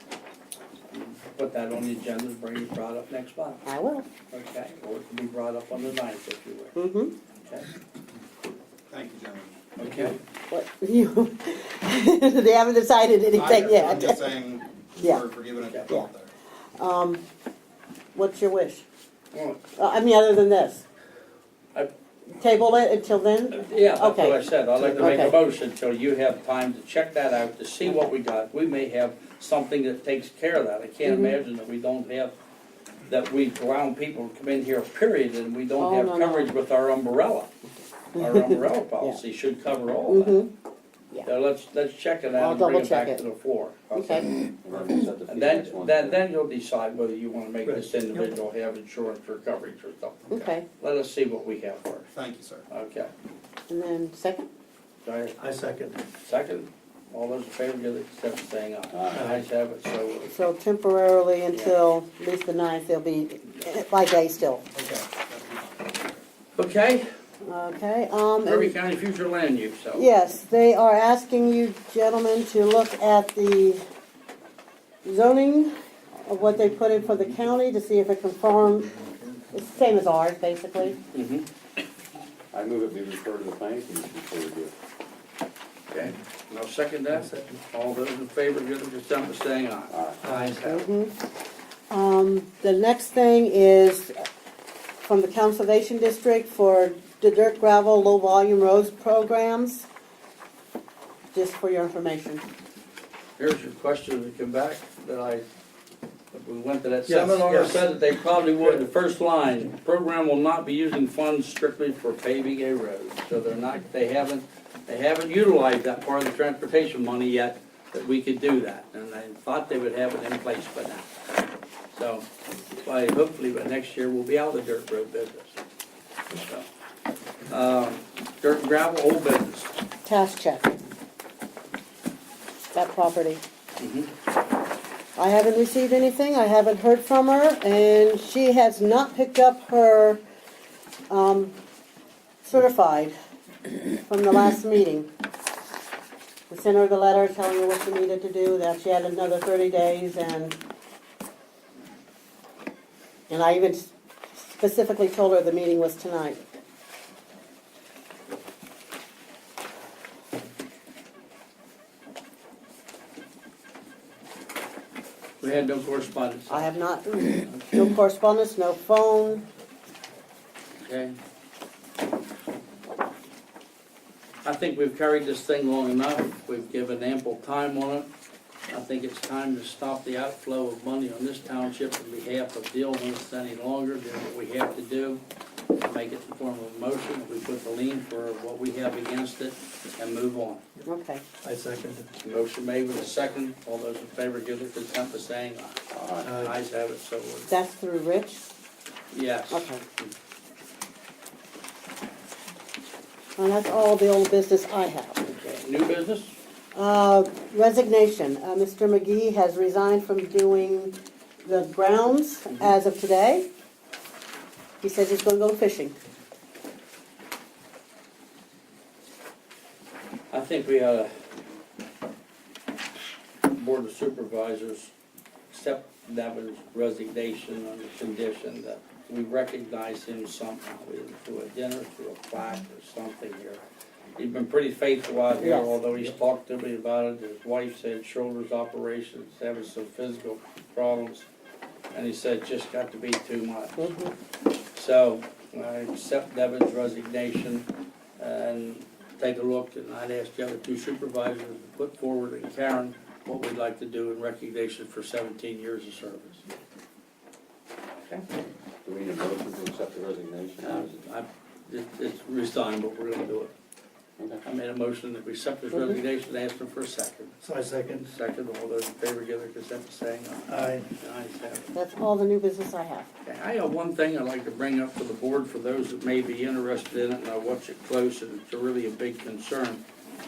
Put that on the agenda, and bring it brought up next month, I will, okay? Or it can be brought up on the ninth, if you will, mm-hmm. okay? Thank you, gentlemen. Okay? What, you, they haven't decided anything I- I'm yet. just saying, Yeah. for, for giving it a Yeah. thought there. Um, what's your wish? Well, Uh, I mean, other than this? I- Table it until then? Yeah, that's what I Okay. said, I'd like to make a Okay. motion till you have time to check that out, to see what we got. We may have something that takes care of that, I can't Mhm. imagine that we don't have, that we allow people to come in here, period, and we don't Oh, no, have no. coverage with our umbrella. Our umbrella policy should cover all that. Mm-hmm, So let's, let's check it I'll out and bring it double-check back it. to the floor. okay, And then, then, then you'll decide whether you wanna make this individual have insurance or coverage or something. okay. Let us see what we have first, Thank you, sir. okay? And then second, Do I- I second. Second, all those in favor, give their consent by saying aye. Aye. Ayes have it, so ordered. so temporarily until at least the ninth, they'll be eh, by day still, Okay. that'd be fine. Okay, okay? Um, and- Murray County Future Land Use, so. Yes, they are asking you gentlemen to look at the zoning of what they put in for the county to see if it conform, it's the same as ours, basically. Mhm, I move it be referred to the planning commission before we do it. okay. Now second that, all those in favor, give their consent by saying aye. Aye. Ayes have it. Mhm. Um, the next thing is from the Conservation District for the dirt gravel low volume roads programs, just for your information. Here's your question to come back, that I, that we went to that Yes, seminar, yes. said that they probably would, the first line, program will not be using funds strictly for paving a road. So they're not, they haven't, they haven't utilized that part of the transportation money yet, that we could do that. And I thought they would have it in place by now. So, by, hopefully by next year, we'll be out of the dirt road business. So, um, Dirt and gravel, old business. Task check. That property. Mm-hmm. Mhm. I haven't received anything, I haven't heard from her, and she has not picked up her, um, certified from the last meeting. We sent her the letter telling her what she needed to do, that she had another thirty days and and I even specifically told her the meeting was tonight. We had no correspondence. I have not, no correspondence, no phone, Okay. I think we've carried this thing long enough. We've given ample time on it. I think it's time to stop the outflow of money on this township on behalf of dealing with it any longer, do what we have to do. Make it in the form of a motion, we put the lien for what we have against it and move on. okay. I second. Motion made with a second. All those in favor give their consent by saying aye. Aye. Aye. Ayes have it, so ordered. That's through Rich? Yes. Okay. And that's all the old business I have. Okay. New business? Uh, Resignation, Uh, Mr. McGee has resigned from doing the grounds as of today. He says he's gonna go fishing. I think we ought to, Board of Supervisors, accept Devin's resignation on the condition that we recognize him somehow, either through a dinner, through a plaque or something here. He's been pretty faithful out here, Yes. although he's talked to me about it, his wife said shoulders operations, having some physical problems. And he said, just got to be too much. Mhm. So I accept Devin's resignation and take a look, and I'd ask the other two supervisors to put forward and Karen what we'd like to do in recognition for seventeen years of service. Do we need a motion to accept the resignation? Uh, I- it- It's resigned, but we're gonna do it. I Okay. made a motion that we accept his Mhm. resignation, ask him for a second. So I second. Second, all those in favor give their consent by saying aye. Aye. The ayes have it. That's all the new business I have. Okay, I have one thing I'd like to bring up to the board for those that may be interested in it, and I watch it close, and it's really a big concern.